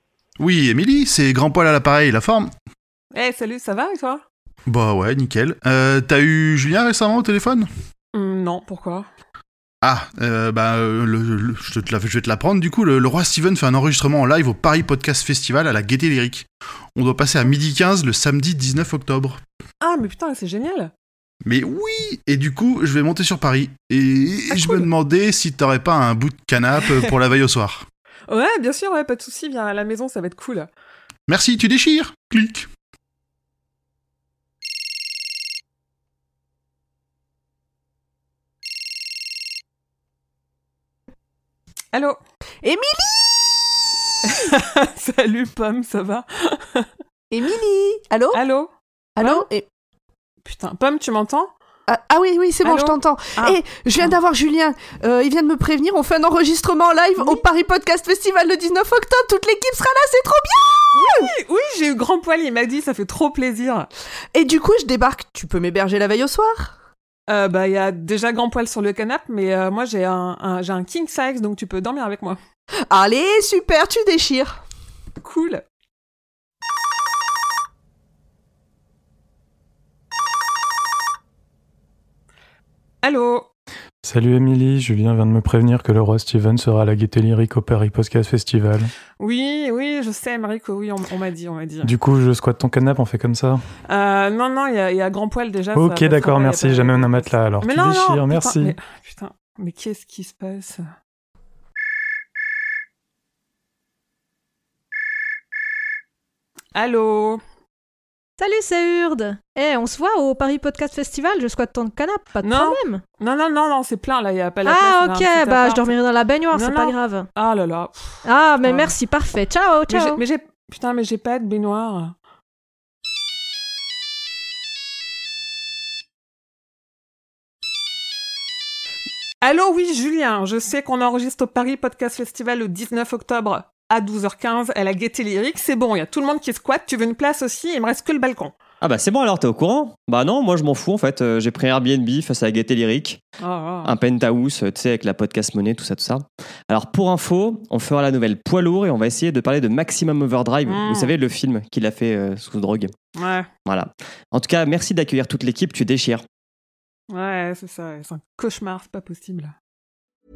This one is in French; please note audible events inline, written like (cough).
Oui, Émilie, c'est Grand Poil à l'appareil, la forme Eh, salut, ça va et toi Bah ouais, nickel. Euh, T'as eu Julien récemment au téléphone Hum, Non, pourquoi Ah, euh, bah, euh, le- le- je, te la- je vais te l'apprendre. Du coup, le, le roi Steven fait un enregistrement en live au Paris Podcast Festival à la Gaieté Lyrique. On doit passer à 12h15 le samedi 19 octobre. Ah, mais putain, c'est génial Mais oui Et du coup, je vais monter sur Paris. Et, et Ah, je cool. me demandais si t'aurais pas un bout de canap euh, pour la veille au soir. Ouais, bien sûr, ouais, pas de soucis, viens à la maison, ça va être cool. Merci, tu déchires Clic Allô Émilie (laughs) Salut, Pomme, ça va Émilie Allô Allô hein Allô Et- Putain, Pomme, tu m'entends ah, ah oui, oui, c'est bon, Allô je t'entends. Ah. Eh, je viens d'avoir Julien. Euh, il vient de me prévenir, on fait un enregistrement en live au Paris Podcast Festival le 19 octobre. Toute l'équipe sera là, c'est trop Oui, oui, j'ai eu grand poil, il m'a dit, ça fait trop plaisir. bien Et du coup, je débarque. Tu peux m'héberger la veille au soir Euh, bah, il y a déjà grand poil sur le canapé, mais euh, moi, j'ai un, un- j'ai un king size, donc tu peux dormir avec moi. Allez, super, tu déchires. Cool Allô Salut Émilie, Julien vient de me prévenir que le roi Steven sera à la gaieté lyrique au Paris Podcast Festival. Oui, oui, je sais, Marico, oui, on, on m'a dit, on m'a dit. Du coup, je squatte ton canapé, on fait comme ça. Euh, non, non, il y, a- il y a grand poil déjà. ça va ok, pas d'accord, travailler, merci. pas- Jamais on un matelas alors. Mais tu non, non, déchires, putain, merci. Mais, putain, mais qu'est-ce qui se passe Allô Salut, c'est Urde. Eh, on se voit au Paris Podcast Festival, je squatte ton canapé, pas de Non, problème. Non, non, non, non, c'est plein là, il n'y a pas la ah, place. on a un ok, petit bah je appart. dormirai dans la baignoire, Non, c'est pas non. grave. Ah là là. pff, Ah, mais Ouais. merci, parfait. Ciao, mais j'ai- ciao. Mais j'ai. Putain, mais j'ai pas de baignoire. Allô, oui, Julien, je sais qu'on enregistre au Paris Podcast Festival le 19 octobre à 12h15 à la Gaieté Lyrique. C'est bon, il y a tout le monde qui squatte. Tu veux une place aussi Il me reste que le balcon. Ah bah c'est bon alors, t'es au courant Bah non, moi je m'en fous en fait, Euh, j'ai pris un Airbnb face à la Gaieté Lyrique, Oh, oh. un penthouse, euh, tu sais, avec la podcast monnaie, tout ça, tout ça. Alors pour info, on fera la nouvelle poids lourd et on va essayer de parler de Maximum Overdrive, Mm. vous savez, le film qu'il a fait euh, sous drogue. Ouais, Voilà. En tout cas, merci d'accueillir toute l'équipe, tu déchires. ouais, c'est ça. C'est un cauchemar, c'est pas possible.